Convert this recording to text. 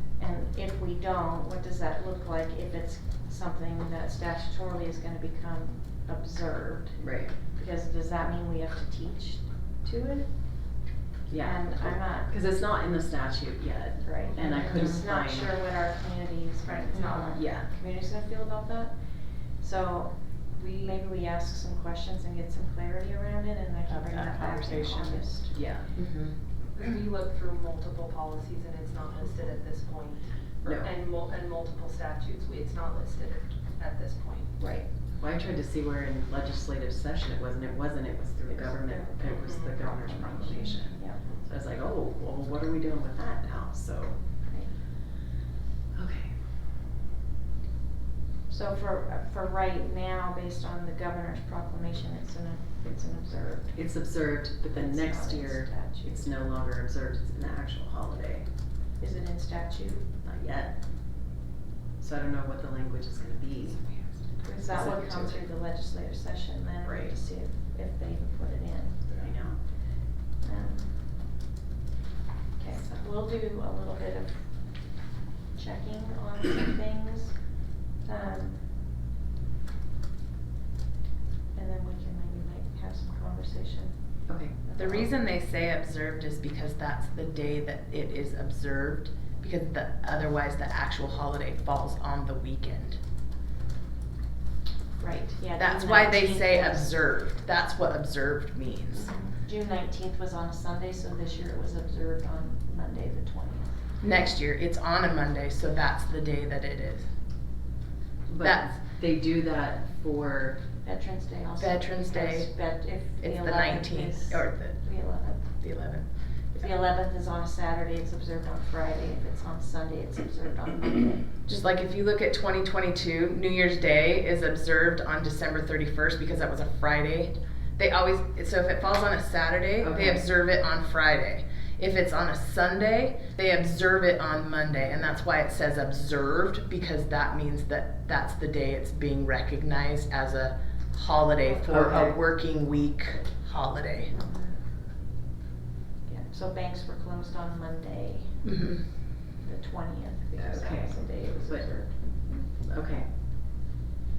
don't, what does that look like if it's something that statutorily is gonna become observed? Right, Because does that mean we have to teach to it? yeah. And I'm not- Cause it's not in the statute yet, Right. and I couldn't am not find- sure what our community is, Right, it's not. yeah. community's gonna feel about that. So we, maybe we ask some questions and get some clarity around it and I can Have bring that that back in conversation. August. Yeah. Mm-hmm. We looked through multiple policies and it's not listed at this point. No. And mul- and multiple statutes, we- it's not listed at this point. Right. Well, I tried to see where in legislative session it was, and it wasn't, it was through It was government, it was the governor's proclamation. Yeah. So I was like, oh, well, what are we doing with that now, so. Okay. So for, for right now, based on the governor's proclamation, it's an, it's an observed. It's observed, but then It's next not in year, statute. it's no longer observed, it's an actual holiday, Is it in statute? not yet. So I don't know what the language is gonna be. Is that what Subject to comes it. through the legislative session then? We have Right. To see if, if they even put it in. Um, I know. Okay, so we'll do a little bit of checking on some things. um, And then we can maybe like have some conversation. Okay. The reason they say observed is because that's the day that it is observed, because the, otherwise the actual holiday falls on the weekend. Right, yeah. That's June why they 19th say was- observed, that's what observed means. June nineteenth was on a Sunday, so this year it was observed on Monday, the twentieth. Next year, it's on a Monday, so that's the day that it is. But That's- they do that for, Veterans Day also. Veterans Day. because vet- if the It's the eleventh is. nineteenth, or The eleventh. the, the eleventh. If the eleventh is on a Saturday, it's observed on Friday. If it's on Sunday, it's observed on Monday. Just like if you look at 2022, New Year's Day is observed on December 31st because that was a Friday. They always, so if it falls on a Saturday, Okay. they observe it on Friday. If it's on a Sunday, they observe it on Monday. And that's why it says observed because that means that that's the day it's being recognized as a holiday for Okay. a working week holiday. Yeah, so banks were closed on Monday, Mm-hmm. hmm the twentieth, because Okay. that was the day it was But- observed. okay.